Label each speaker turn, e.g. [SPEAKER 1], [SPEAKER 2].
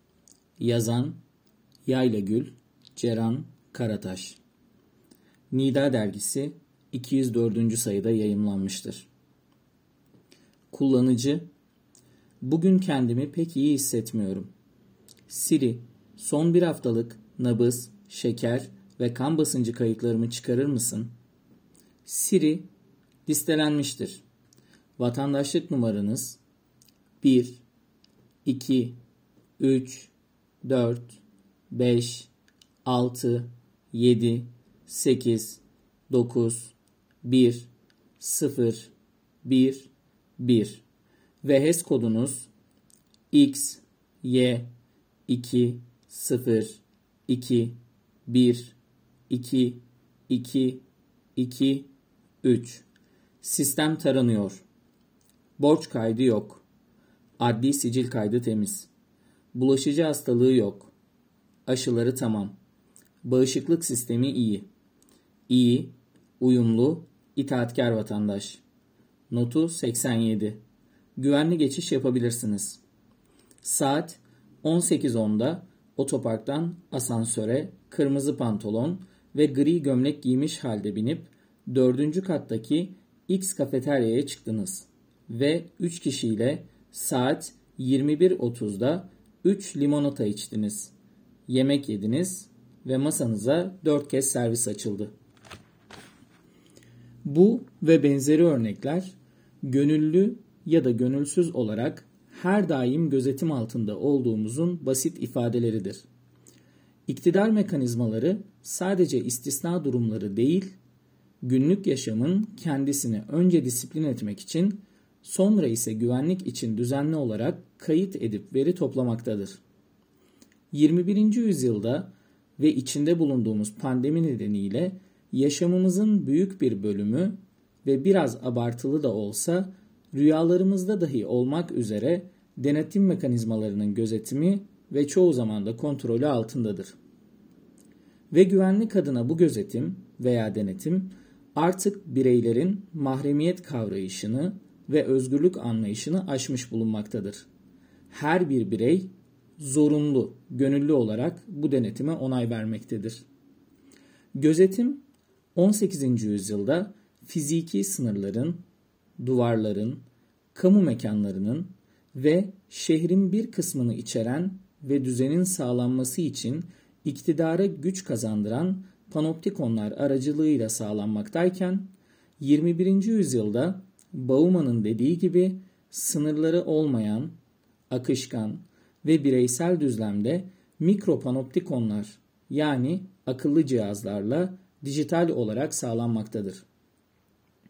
[SPEAKER 1] Yazan Yayla Gül, Ceran Karataş. Nida dergisi 204. sayıda yayımlanmıştır. Kullanıcı Bugün kendimi pek iyi hissetmiyorum. Siri, son bir haftalık nabız, şeker ve kan basıncı kayıtlarımı çıkarır mısın? Siri, listelenmiştir. Vatandaşlık numaranız 1, 2, 3, 4, 5, 6, 7, 8, 9, 1, 0, 1, 1 ve HES kodunuz X, Y, 2, 0, 2, 1, 2, 2, 2, 3. Sistem taranıyor. Borç kaydı yok. Adli sicil kaydı temiz. Bulaşıcı hastalığı yok. Aşıları tamam. Bağışıklık sistemi iyi. İyi, uyumlu, itaatkar vatandaş. Notu 87. Güvenli geçiş yapabilirsiniz. Saat 18.10'da otoparktan asansöre kırmızı pantolon ve gri gömlek giymiş halde binip dördüncü kattaki X kafeteryaya çıktınız ve 3 kişiyle saat 21.30'da 3 limonata içtiniz. Yemek yediniz ve masanıza 4 kez servis açıldı. Bu ve benzeri örnekler gönüllü ya da gönülsüz olarak her daim gözetim altında olduğumuzun basit ifadeleridir. İktidar mekanizmaları sadece istisna durumları değil, günlük yaşamın kendisini önce disiplin etmek için sonra ise güvenlik için düzenli olarak kayıt edip veri toplamaktadır. 21. yüzyılda ve içinde bulunduğumuz pandemi nedeniyle yaşamımızın büyük bir bölümü ve biraz abartılı da olsa rüyalarımızda dahi olmak üzere denetim mekanizmalarının gözetimi ve çoğu zaman da kontrolü altındadır. Ve güvenlik adına bu gözetim veya denetim artık bireylerin mahremiyet kavrayışını ve özgürlük anlayışını aşmış bulunmaktadır. Her bir birey zorunlu, gönüllü olarak bu denetime onay vermektedir. Gözetim 18. yüzyılda fiziki sınırların, duvarların, kamu mekanlarının ve şehrin bir kısmını içeren ve düzenin sağlanması için iktidara güç kazandıran panoptikonlar aracılığıyla sağlanmaktayken 21. yüzyılda Bauman'ın dediği gibi sınırları olmayan, akışkan ve bireysel düzlemde mikropanoptikonlar yani akıllı cihazlarla dijital olarak sağlanmaktadır.